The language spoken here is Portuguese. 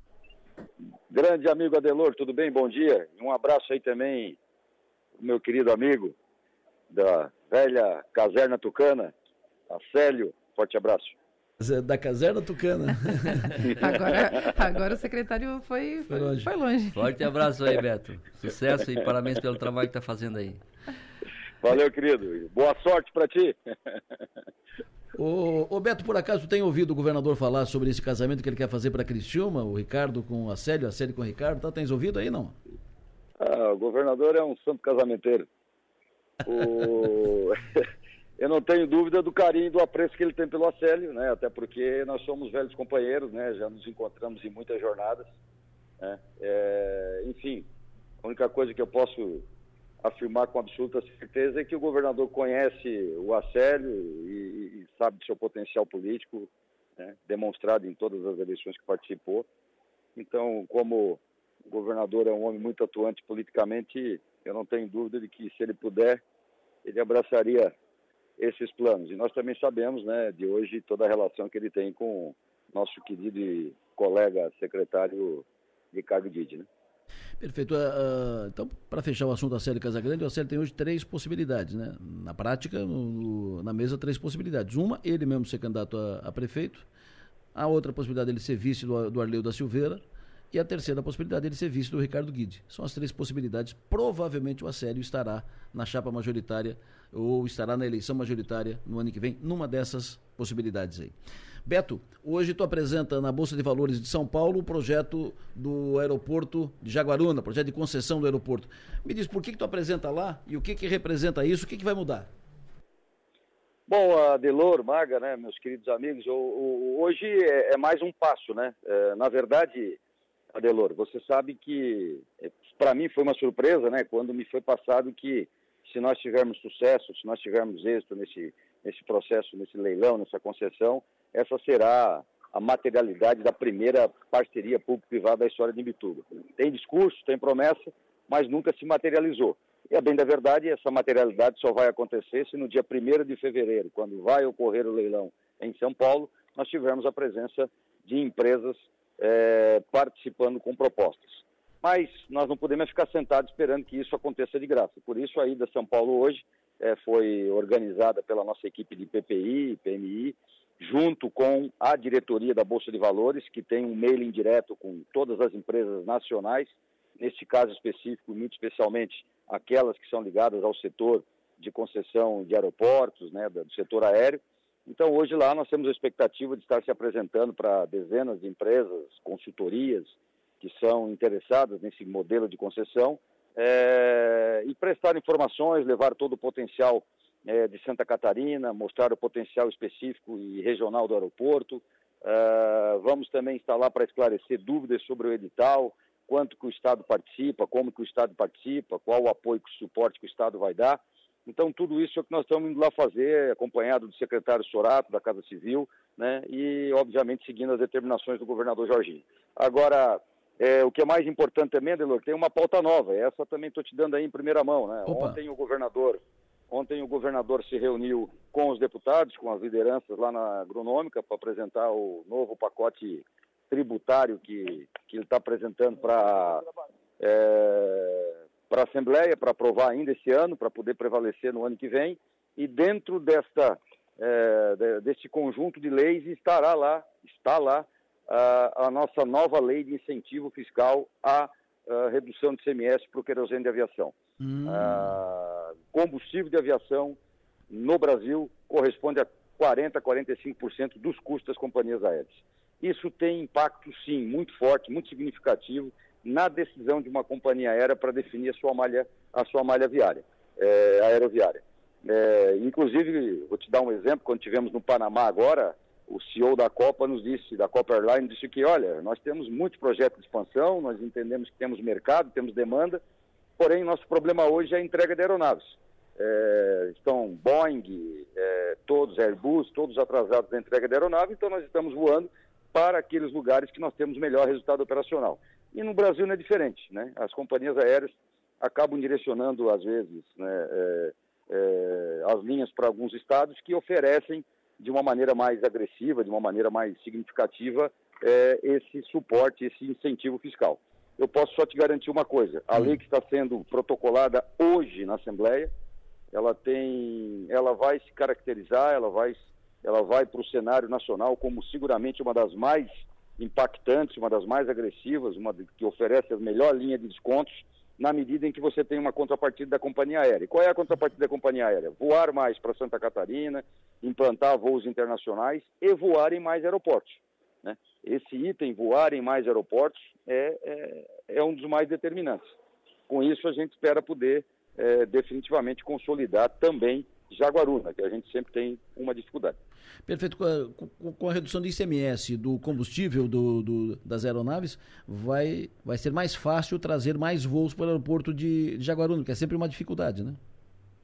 Grande amigo Adelor, tudo bem? Bom dia. Um abraço aí também, meu querido amigo da velha caserna tucana, Acélio. Forte abraço. Da caserna tucana. agora, agora o secretário foi, foi, longe. foi longe. Forte abraço aí, Beto. Sucesso e parabéns pelo trabalho que está fazendo aí. Valeu, querido. Boa sorte para ti. Ô, ô, Beto, por acaso tem ouvido o governador falar sobre esse casamento que ele quer fazer para Criciúma, o Ricardo com a Célio, a Célio com o Ricardo, tá? Tens ouvido aí, não? Ah, o governador é um santo casamenteiro. O... Eu não tenho dúvida do carinho e do apreço que ele tem pelo Acélio, né? Até porque nós somos velhos companheiros, né? Já nos encontramos em muitas jornadas. Né? É... Enfim, a única coisa que eu posso afirmar com absoluta certeza é que o governador conhece o Acélio e, e sabe do seu potencial político, né, demonstrado em todas as eleições que participou. Então, como o governador é um homem muito atuante politicamente, eu não tenho dúvida de que, se ele puder, ele abraçaria esses planos. E nós também sabemos, né, de hoje, toda a relação que ele tem com nosso querido colega secretário Ricardo Didi, né? Perfeito. Uh, então, para fechar o assunto da série Casagrande, a série tem hoje três possibilidades, né? Na prática, no, na mesa, três possibilidades. Uma, ele mesmo ser candidato a, a prefeito. A outra possibilidade dele ser vice do, do Arleu da Silveira. E a terceira possibilidade dele ser vice do Ricardo Guide. São as três possibilidades. Provavelmente o Assélio estará na chapa majoritária ou estará na eleição majoritária no ano que vem, numa dessas possibilidades aí. Beto, hoje tu apresenta na Bolsa de Valores de São Paulo o projeto do aeroporto de Jaguaruna, projeto de concessão do aeroporto. Me diz por que, que tu apresenta lá e o que, que representa isso, o que, que vai mudar? Bom, Adelor, Marga, né, meus queridos amigos, o, o, hoje é, é, mais um passo, né? É, na verdade, Adelor, você sabe que é, para mim foi uma surpresa, né, quando me foi passado que se nós tivermos sucesso, se nós tivermos êxito nesse, nesse processo, nesse leilão, nessa concessão, essa será a materialidade da primeira parceria público-privada da história de Imbituba. Tem discurso, tem promessa, mas nunca se materializou. E a bem da verdade, essa materialidade só vai acontecer se no dia 1 de fevereiro, quando vai ocorrer o leilão em São Paulo, nós tivermos a presença de empresas é, participando com propostas. Mas nós não podemos ficar sentados esperando que isso aconteça de graça. Por isso a ida São Paulo hoje é, foi organizada pela nossa equipe de PPI, PMI, junto com a diretoria da Bolsa de Valores, que tem um mailing direto com todas as empresas nacionais, neste caso específico, muito especialmente aquelas que são ligadas ao setor de concessão de aeroportos, né, do setor aéreo. Então, hoje lá nós temos a expectativa de estar se apresentando para dezenas de empresas, consultorias, que são interessadas nesse modelo de concessão, é, e prestar informações, levar todo o potencial é, de Santa Catarina, mostrar o potencial específico e regional do aeroporto. Uh, vamos também estar lá para esclarecer dúvidas sobre o edital, quanto que o Estado participa, como que o Estado participa, qual o apoio e suporte que o Estado vai dar. Então, tudo isso é o que nós estamos indo lá fazer, acompanhado do secretário Sorato, da Casa Civil, né, e, obviamente, seguindo as determinações do governador Jorginho. Agora, é, o que é mais importante também, Delor, tem uma pauta nova, essa também estou te dando aí em primeira mão. Né? Ontem o governador Ontem o governador se reuniu com os deputados, com as lideranças lá na agronômica, para apresentar o novo pacote tributário que, que ele está apresentando para é, a Assembleia, para aprovar ainda esse ano, para poder prevalecer no ano que vem. E dentro desta, é, deste conjunto de leis estará lá, está lá, a, a nossa nova lei de incentivo fiscal à redução de CMS para o querosene de aviação. Hum. Ah, combustível de aviação no Brasil corresponde a 40, 45% dos custos das companhias aéreas. Isso tem impacto, sim, muito forte, muito significativo na decisão de uma companhia aérea para definir a sua malha, a sua malha viária, é, aeroviária. É, inclusive, vou te dar um exemplo, quando tivemos no Panamá agora, o CEO da Copa nos disse, da Copa Airline, disse que, olha, nós temos muitos projetos de expansão, nós entendemos que temos mercado, temos demanda, Porém, nosso problema hoje é a entrega de aeronaves. É, estão Boeing, é, todos Airbus, todos atrasados na entrega de aeronave, então nós estamos voando para aqueles lugares que nós temos melhor resultado operacional. E no Brasil não é diferente, né? As companhias aéreas acabam direcionando, às vezes, né, é, algumas linhas para alguns estados que oferecem de uma maneira mais agressiva, de uma maneira mais significativa, é, esse suporte, esse incentivo fiscal. Eu posso só te garantir uma coisa: a hum. lei que está sendo protocolada hoje na Assembleia, ela tem, ela vai se caracterizar, ela vai, ela vai para o cenário nacional como seguramente uma das mais impactantes, uma das mais agressivas, uma que oferece a melhor linha de descontos na medida em que você tem uma contrapartida da companhia aérea. E qual é a contrapartida da companhia aérea? Voar mais para Santa Catarina, implantar voos internacionais e voar em mais aeroportos. Né? Esse item, voar em mais aeroportos, é, é, é um dos mais determinantes. Com isso, a gente espera poder é, definitivamente consolidar também Jaguaruna, que a gente sempre tem uma dificuldade. Perfeito. Com a, com a redução do ICMS do combustível do, do, das aeronaves, vai, vai ser mais fácil trazer mais voos para o aeroporto de, de Jaguaruna, que é sempre uma dificuldade, né?